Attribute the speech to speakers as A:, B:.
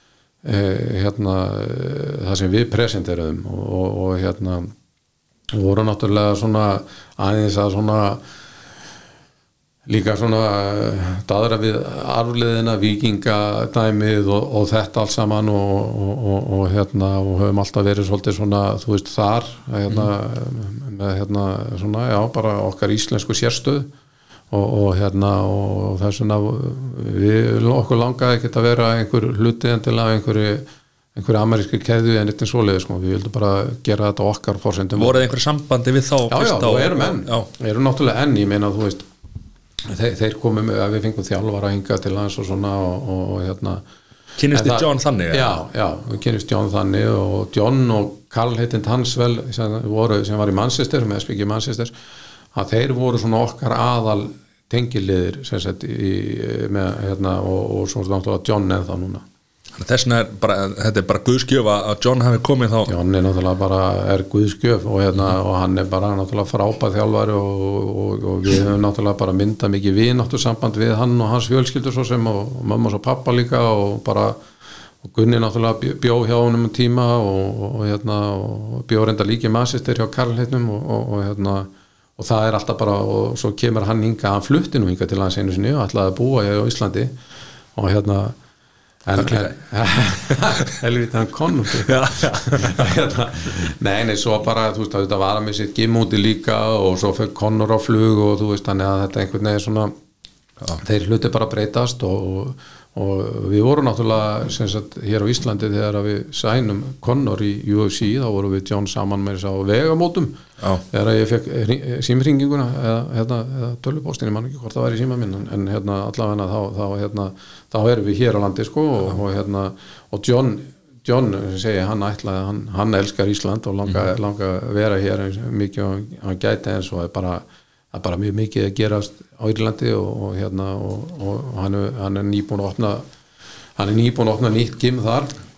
A: eh, hérna það sem við presenteruðum. Og, og, og hérna við vorum náttúrulega aðeins að svona líka svona daðra við arfleðina, vikingadæmið og, og þetta allt saman og, og, og, og hérna og höfum alltaf verið svolítið svona þú veist þar hérna, með hérna svona já bara okkar íslensku sérstöð og hérna og þess vegna við okkur langaði ekki að vera einhver hluti endilega einhverju einhverju ameríski keðu en eitthvað svoleiði sko. við vildum bara gera þetta okkar fórsendum
B: voruð einhver sambandi við þá
A: já, já,
B: fyrst á-
A: og erum enn,
B: já,
A: erum náttúrulega enn ég meina þú veist þeir, þeir komum að við fengum þjálfara hinga til hans og svona og, og, og hérna.
B: Kynnist
A: En
B: þið John þannig
A: já, já, við kynist John þannig og John og Karl heitind hans vel sem, voru, sem var í Manchester með SPG Manchester að þeir voru svona okkar aðal tengiliðir sagt í, með, hérna, og, og svona náttúrulega John ennþá núna
B: Þannig að þess vegna er bara, þetta er bara guðskjöf að John hafi komið þá.
A: John er náttúrulega bara er guðskjöf og, hérna, og hann er bara náttúrulega frábæð þjálfari og, og, og við höfum náttúrulega bara myndað mikið vináttu samband við hann og hans fjölskyldur svo sem og, mamma og pappa líka og bara Gunni náttúrulega bjó- bjó hjá honum um tíma og, hérna, og bjó reynda líki massistir hjá Karl heitnum og, hérna og það er alltaf bara og svo kemur hann hinga, hann flutti nú hinga til hans einu sinni og ætlaði að búa á Íslandi og hérna helvita hann konungur hérna, nei, nei, svo bara þú veist að þetta var að með sitt gimúti líka og svo fyrir konur á flug og þú veist þannig að þetta einhvern veginn svona þeir hluti bara breytast og, og við vorum náttúrulega sem sagt hér á Íslandi þegar við sænum konur í UFC þá vorum við John saman með þess að vegamótum.
B: Já.
A: þegar ég fekk símringinguna eða, hérna, eða tölvupóstin, ég man ekki hvort það væri síma minn en, hérna allavega þá, þá, hérna, þá erum við hér á landi sko og, og, hérna, og John John segi, hann ætlaði, hann, hann elskar Ísland og langa, langa að vera hér mikið og hann gæti eins og það er bara, það er bara mjög mikið að gerast á Írlandi og, og hérna og, og hann, er- hann er nýbúin að opna hann er nýbúin að opna nýtt gym þar.